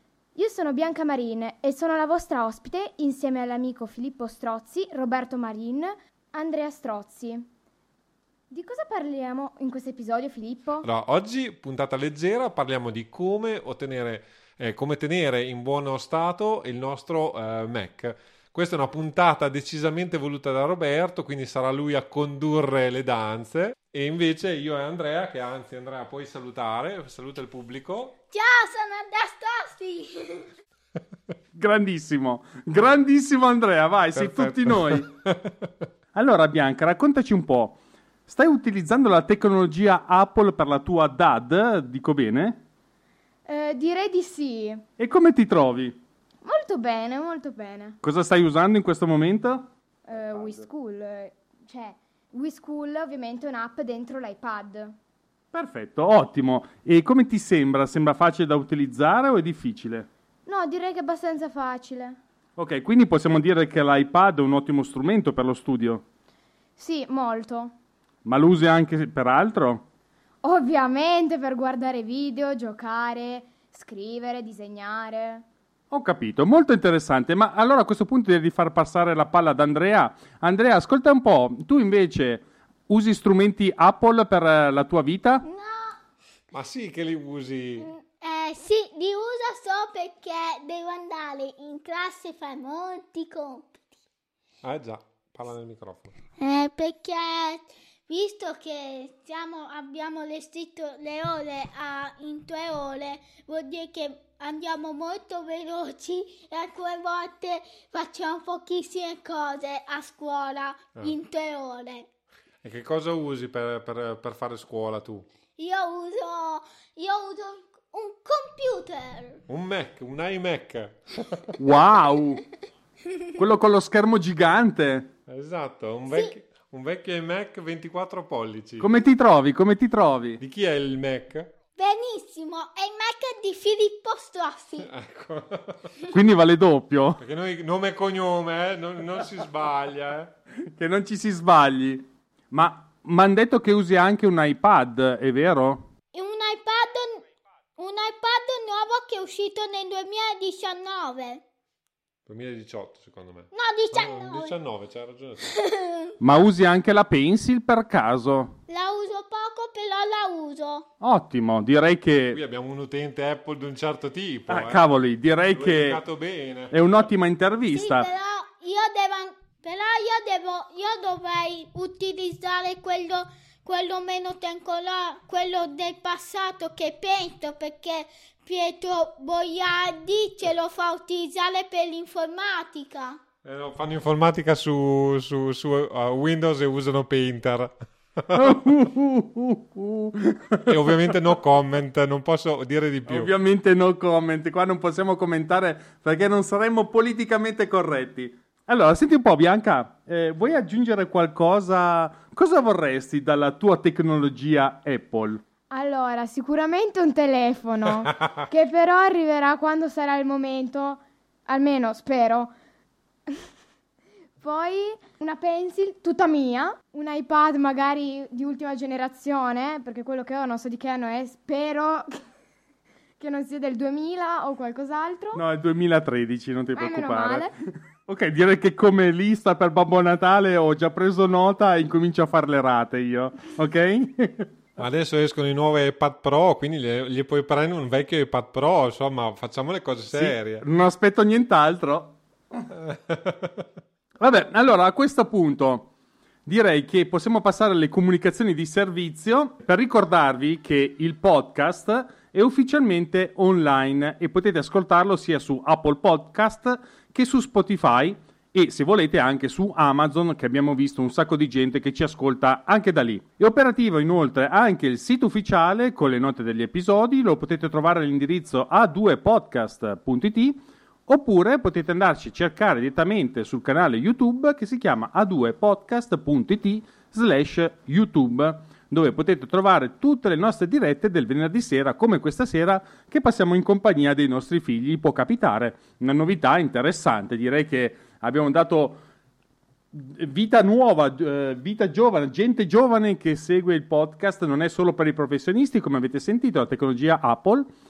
Io sono Bianca Marin e sono la vostra ospite insieme all'amico Filippo Strozzi, Roberto Marin, Andrea Strozzi. Di cosa parliamo in questo episodio, Filippo? Allora, oggi, puntata leggera, parliamo di come ottenere, eh, come tenere in buono stato il nostro eh, Mac. Questa è una puntata decisamente voluta da Roberto, quindi sarà lui a condurre le danze. E invece io e Andrea, che anzi Andrea puoi salutare, saluta il pubblico. Ciao, sono Andrea Stossi! Grandissimo, grandissimo Andrea, vai, sei Perfetto. tutti noi. Allora Bianca, raccontaci un po'. Stai utilizzando la tecnologia Apple per la tua DAD, dico bene? Eh, direi di sì. E come ti trovi? Molto bene, molto bene. Cosa stai usando in questo momento? Eh, WeSchool, eh, cioè WeSchool ovviamente è un'app dentro l'iPad. Perfetto, ottimo. E come ti sembra? Sembra facile da utilizzare o è difficile? No, direi che è abbastanza facile. Ok, quindi possiamo dire che l'iPad è un ottimo strumento per lo studio, Sì, molto. ma lo usi anche per altro? Ovviamente per guardare video, giocare, scrivere, disegnare. Ho capito, molto interessante, ma allora a questo punto di far passare la palla ad Andrea. Andrea, ascolta un po', tu invece usi strumenti Apple per eh, la tua vita? No, Ma sì che li usi. eh, sì, li uso solo perché devo andare in classe e fare molti compiti. Ah già, parla nel microfono. Eh, perché visto che siamo, abbiamo restritto le ore a, in tre ore, vuol dire che andiamo molto veloci e alcune volte facciamo pochissime cose a scuola Ah. in tre ore. E che cosa usi per, per- per fare scuola tu? Io uso, io uso un computer. Un Mac, un iMac. Wow! Quello con lo schermo gigante. Esatto, un, vecchio, un vecchio iMac 24 pollici. Come ti trovi? Come ti trovi? Di chi è il Mac? Benissimo, è il Mac di Filippo Strossi. Ecco. Quindi vale doppio? Perché noi nome e cognome, eh, non, non si sbaglia. Eh. Che non ci si sbagli. Ma mi hanno detto che usi anche un iPad, è vero? Un iPad, un iPad nuovo che è uscito nel 2019. 2018 secondo me. No, No, 19. 19, c'hai ragione. Ma usi anche la Pencil per caso? La uso poco, però la uso. Ottimo, direi Qui che... abbiamo un utente Apple di un certo tipo. Ah, eh. cavoli, direi L'ho che bene. è un'ottima Sì, intervista. però io devo, però io devo, io dovrei utilizzare quello, quello meno temporale, quello del passato che penso perché Pietro Boiardi ce lo fa utilizzare per l'informatica. Eh, no, fanno informatica su, su- su, uh, Windows e usano Painter. e ovviamente no comment, non posso dire di più. Ovviamente no comment, qua non possiamo commentare perché non saremmo politicamente corretti. Allora, senti un po' Bianca, eh, vuoi aggiungere qualcosa? Cosa vorresti dalla tua tecnologia Apple? Allora, sicuramente un telefono, che però arriverà quando sarà il momento, almeno spero. Poi una pencil tutta mia, un iPad magari di ultima generazione, perché quello che ho non so di che anno è, spero che non sia del 2000 o qualcos'altro. No, è 2013, non ti Ma meno preoccupare. ok, direi che come lista per Babbo Natale ho già preso nota e incomincio a fare le rate io, ok? Adesso escono i nuovi iPad Pro, quindi gli, gli puoi prendere un vecchio iPad Pro, insomma, facciamo le cose serie. Sì, non aspetto nient'altro. Vabbè, allora a questo punto direi che possiamo passare alle comunicazioni di servizio per ricordarvi che il podcast è ufficialmente online e potete ascoltarlo sia su Apple Podcast che su Spotify e se volete anche su Amazon che abbiamo visto un sacco di gente che ci ascolta anche da lì. È operativo inoltre anche il sito ufficiale con le note degli episodi, lo potete trovare all'indirizzo a2podcast.it oppure potete andarci a cercare direttamente sul canale YouTube che si chiama a2podcast.it slash YouTube dove potete trovare tutte le nostre dirette del venerdì sera come questa sera che passiamo in compagnia dei nostri figli può capitare una novità interessante direi che abbiamo dato vita nuova, eh, vita giovane, gente giovane che segue il podcast, non è solo per i professionisti, come avete sentito, la tecnologia Apple.